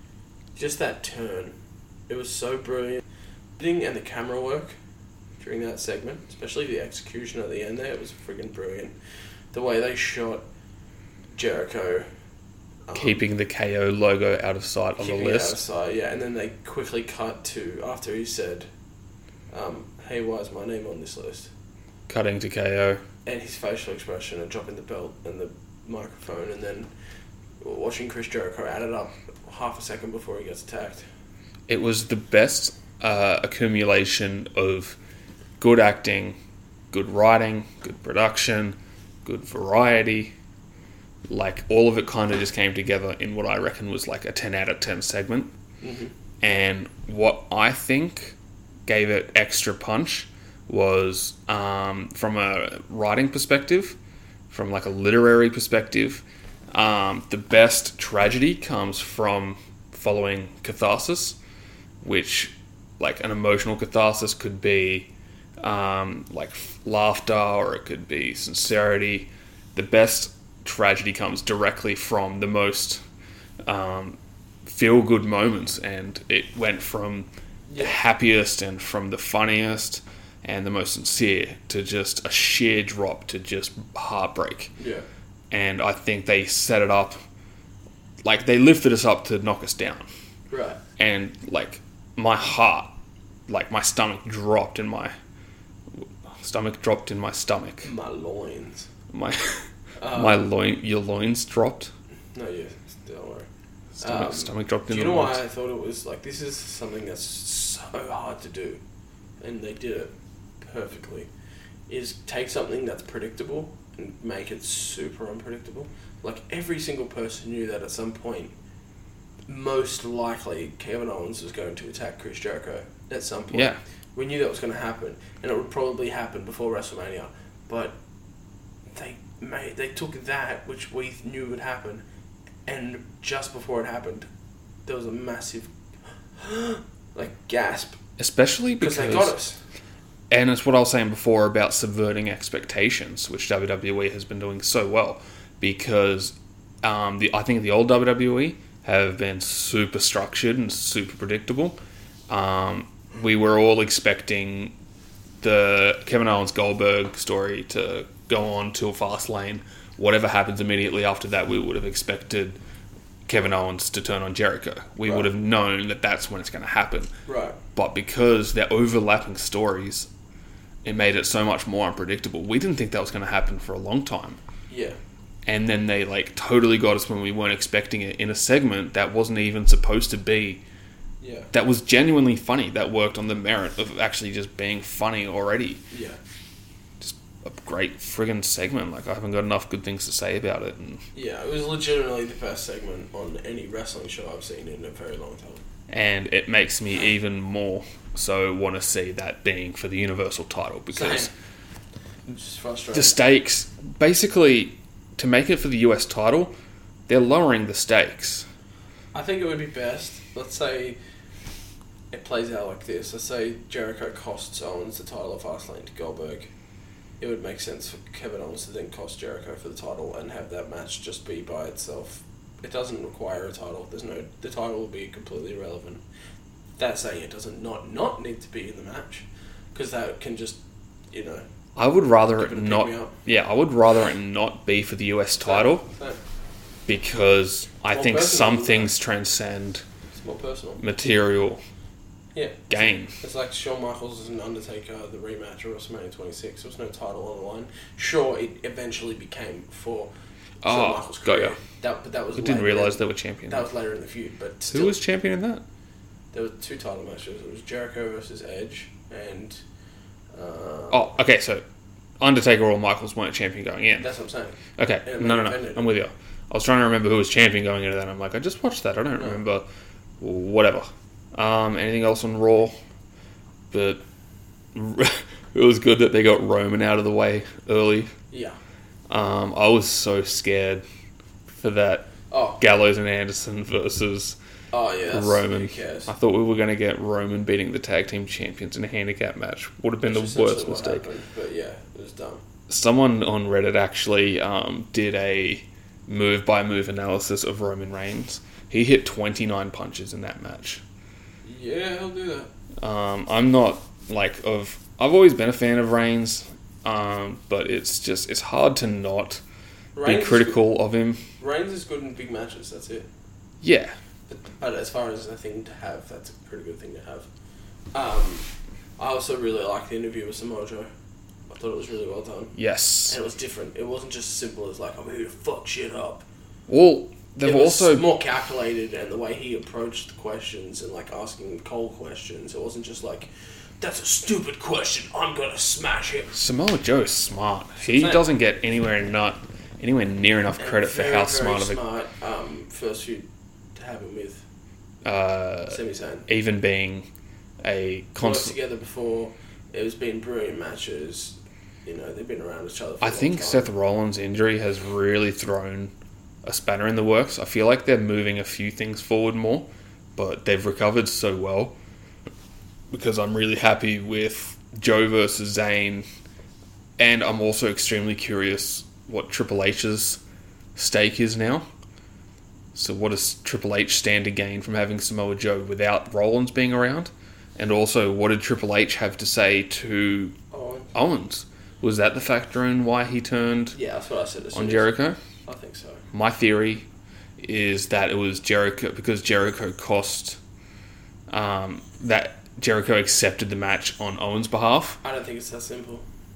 just that turn. It was so brilliant. Editing and the camera work during that segment, especially the execution at the end there, it was friggin' brilliant. The way they shot Jericho. um, Keeping the KO logo out of sight on the Keeping it list. outside, yeah, and then they quickly cut to after he said, um, "Hey, why is my name on this list?" Cutting to KO. And his facial expression and dropping the belt and the microphone, and then watching Chris Jericho add it up half a second before he gets attacked. It was the best uh, accumulation of good acting, good writing, good production, good variety. Like all of it kind of just came together in what I reckon was like a 10 out of 10 segment. And what I think gave it extra punch was um, from a writing perspective, from like a literary perspective, um, the best tragedy comes from following catharsis, which, like, an emotional catharsis could be um, like f- laughter or it could be sincerity. The best tragedy comes directly from the most um, feel good moments, and it went from the happiest and from the funniest and the most sincere to just a sheer drop to just heartbreak. Yeah, And I think they set it up like they lifted us up to knock us down right. and like my heart, like my stomach dropped in my stomach dropped in my stomach. My loins. Uh, My my Um, loin, your loins dropped. No, yeah, don't worry. Stomach, Um, stomach dropped Do in you the know why loins. I thought it was like this is something that's so hard to do, and they did it perfectly. Is take something that's predictable and make it super unpredictable. Like every single person knew that at some point, most likely Kevin Owens was going to attack Chris Jericho at some point. Yeah. We knew that was going to happen, and it would probably happen before WrestleMania. But they made they took that which we knew would happen, and just before it happened, there was a massive like gasp Especially because because they got us. And it's what I was saying before about subverting expectations, which WWE has been doing so well, because um, the I think the old WWE have been super structured and super predictable. Um, we were all expecting the Kevin Owens Goldberg story to go on till Fastlane. Whatever happens immediately after that, we would have expected Kevin Owens to turn on Jericho. We would have known that that's when it's going to happen Right. but because they're overlapping stories, it made it so much more unpredictable. We didn't think that was going to happen for a long time, Yeah. and then they like totally got us when we weren't expecting it in a segment that wasn't even supposed to be. Yeah. That was genuinely funny. That worked on the merit of actually just being funny already. Yeah. A great friggin' segment. Like I haven't got enough good things to say about it. And, Yeah, it was legitimately the best segment on any wrestling show I've seen in a very long time. and it makes me even more so want to see that being for the universal title because Same. It's just frustrating. the stakes basically to make it for the US title, they're lowering the stakes. I think it would be best. Let's say it plays out like this. Let's say Jericho costs Owens the title of Fastlane to Goldberg. It would make sense for Kevin Owens to then cost Jericho for the title and have that match just be by itself. It doesn't require a title. There's no the title will be completely irrelevant. That's saying it doesn't not not need to be in the match because that can just you know I would rather it Give it a not. pick-me-up. Yeah, I would rather it not be for the US title so- because I Well, think personally, some yeah. things transcend it's more personal. material Yeah. gain. It's like Shawn Michaels and Undertaker, the rematch of WrestleMania 26. There was no title on the line. Sure, it eventually became for Shawn Oh, Michaels' got career. ya. That, but that was I didn't later realize in- they were champion. that was later in the feud. But still, Who was champion in that? there were two title matches. It was Jericho versus Edge and. Uh, Oh, okay, so Undertaker or Michaels weren't champion going in. That's what I'm saying. Okay, Yeah, no, no, they no. defended. I'm with you. I was trying to remember who was champion going into that. I'm like, I just watched that. I don't No. remember. Whatever. Um, anything else on Raw? But it was good that they got Roman out of the way early. Yeah. Um, I was so scared for that Oh, Gallows and Anderson versus oh yeah. That's, Roman. Who cares? I thought we were going to get Roman beating the tag team champions in a handicap match. Would have been That's the essentially worst what mistake happened, but yeah, it was dumb. someone on Reddit actually um, did a move by move analysis of Roman Reigns. He hit 29 punches in that match. Yeah, he'll do that. Um, I'm not like of. I've always been a fan of Reigns, um, but it's just it's hard to not Reigns be is critical of him. good- Reigns is good in big matches. That's it. Yeah, But, but as far as a thing to have, that's a pretty good thing to have. Um, I also really liked the interview with Samoa Joe. I thought it was really well done. yes. And it was different. It wasn't just simple as like I'm here to fuck shit up. Well, they've it was also more calculated, and the way he approached the questions and like asking Cole questions, it wasn't just like, "That's a stupid question. I'm gonna smash him." Samoa Joe's smart. He Same. doesn't get anywhere not anywhere near enough And credit for very, how very smart of smart, um, first few to have him with a uh, Sami Zayn. even being a worked constant together before. It was been brilliant matches. You know, they've been around each other. For I a long think time. Seth Rollins' injury has really thrown a spanner in the works. I feel like they're moving a few things forward more, but they've recovered so well. Because I'm really happy with Joe versus Zayn, and I'm also extremely curious what Triple H's stake is now. So, what does Triple H stand to gain from having Samoa Joe without Rollins being around? And also, what did Triple H have to say to Oh, Owens. Was that the factor in why he turned yeah, that's what I said. as soon on as- Jericho? I think so. My theory is that it was Jericho because Jericho cost um, that Jericho accepted the match on Owens' behalf. I don't think it's that simple.